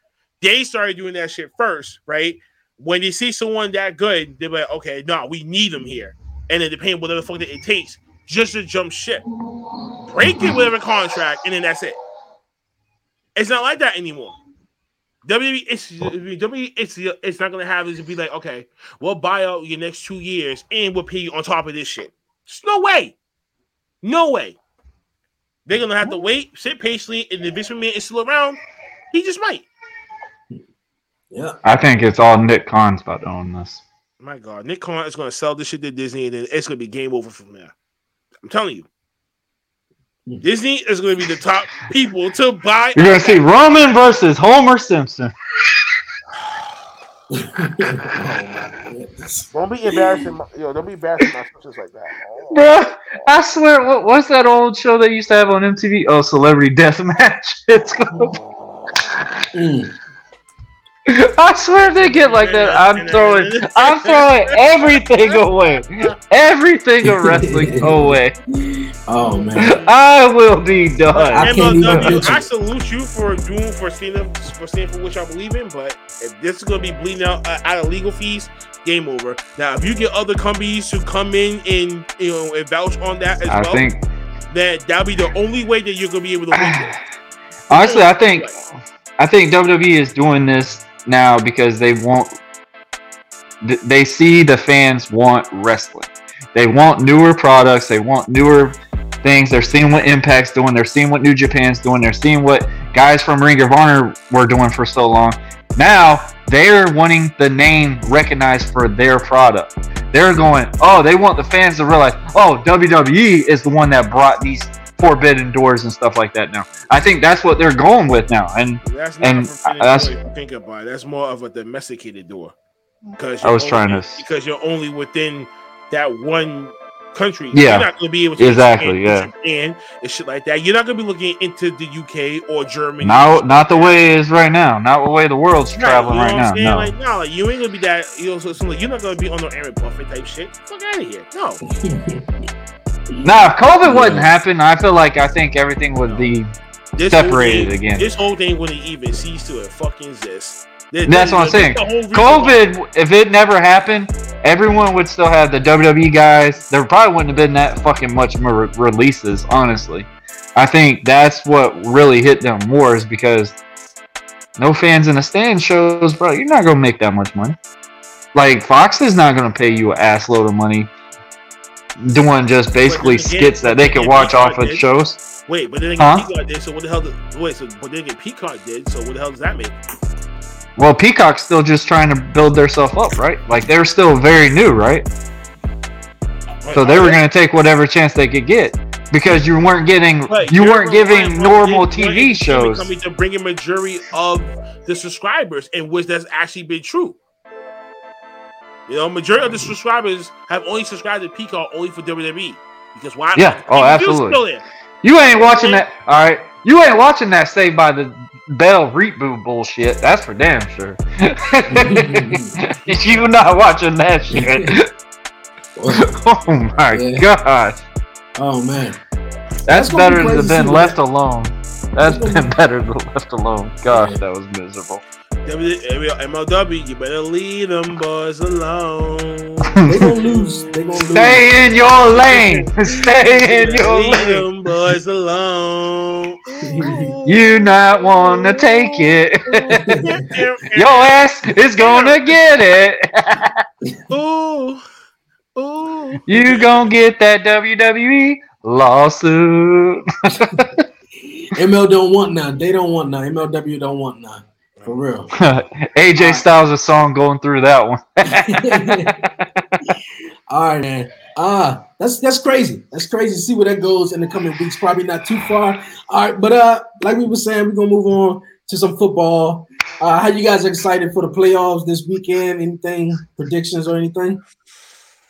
They started doing that shit first, right? When they see someone that good, they're like, okay, no, we need them here, and then 'em whatever the fuck that it takes just to jump ship, break it whatever contract, and then that's it. It's not like that anymore. WWE, it's WWE, it's it's not gonna have it to be like, okay, we'll buy out your next two years and we'll pay you on top of this shit. There's no way, no way. They're gonna have to wait, sit patiently, and if Vince McMahon is still around, he just might. yeah, I think it's all Nick Khan's about to own this. My God, Nick Khan is gonna sell this shit to Disney, and then it's gonna be game over from there. I'm telling you. Hmm. Disney is going to be the top people to buy. You're gonna see Roman versus Homer Simpson. Oh. Don't be embarrassing, my, yo. Don't be embarrassing my sisters like that. Bruh, I swear, what, what's that old show they used to have on MTV? Oh, Celebrity Deathmatch. It's gonna Mm. I swear if they get like that, I'm throwing, I'm throwing everything away, everything of wrestling away. Oh man, I will be done. I can't even MLW, I salute you for doing for standing for standing for which I believe in, but if this is gonna be bleeding out uh, out of legal fees, game over. Now, if you get other companies to come in and you know and vouch on that as I well, think, then that'll be the only way that you're gonna be able to win. this. honestly, I think, I think WWE is doing this now because they want, they see the fans want wrestling. They want newer products. They want newer things. They're seeing what Impact's doing. They're seeing what New Japan's doing. They're seeing what guys from Ring of Honor were doing for so long. Now they're wanting the name recognized for their product. They're going, oh, they want the fans to realize, oh, WWE is the one that brought these forbidden doors and stuff like that now. I think that's what they're going with now. And That's not And a that's- door if you think about it. That's more of a domesticated door. Because I was you're trying to because you're only within that one country. Yeah, you're not going to be able to exactly, expand yeah. Japan and shit like that. You're not going to be looking into the UK or Germany. No, not the way it is right now. Not the way the world's Right, traveling you know right now. No. Like, no, like, you ain't gonna be that. You know, so, so, like, you're not gonna be on no Warren Buffett type shit. Fuck out of here. No, Nah, if COVID wouldn't happen, I feel like I think everything would be this separated thing- again. This whole thing wouldn't even cease to fucking exist. There- That's there- what I'm saying. COVID, if it never happened, everyone would still have the WWE guys. There probably wouldn't have been that fucking much more releases, honestly. I think that's what really hit them more is because no fans in the stand shows, bro. You're not gonna make that much money. Like Fox is not gonna pay you an ass load of money doing just basically again- skits that they can watch Peacock off of did. shows. Wait, but then Huh? Peacock did. So what the hell? Did, wait, so but then again, Peacock did. So what the hell does that mean? Well, Peacock's still just trying to build themselves up, right? Like they're still very new, right? So they were going to take whatever chance they could get because you weren't getting, you you're weren't giving normal TV shows. coming to bring a majority of the subscribers, and which that's actually been true. You know, majority of the subscribers have only subscribed to Peacock only for WWE because why? Yeah. Oh, absolutely. You ain't watching that. All right, you ain't watching that Saved by the Bell reboot bullshit. That's for damn sure. you not watching that shit. oh my Yeah. gosh, oh man, that's, gonna be better than to been see left alone. That's been better than left alone. Gosh, that was miserable. W- MLW, you better leave them boys alone. they gonna lose. They gonna lose. Stay in your lane. Stay in your leave lane. them boys alone. You not wanna take it. your ass is gonna get it. Ooh, ooh. You gonna get that WWE lawsuit. ML don't want none. They don't want none. MLW don't want none. For real. AJ Styles a song going through that one. All right, man. Ah, that's that's crazy. That's crazy to see where that goes in the coming weeks. Probably not too far. All right, but uh, like we were saying, we're gonna move on to some football. Uh, how you guys excited for the playoffs this weekend? Anything predictions or anything?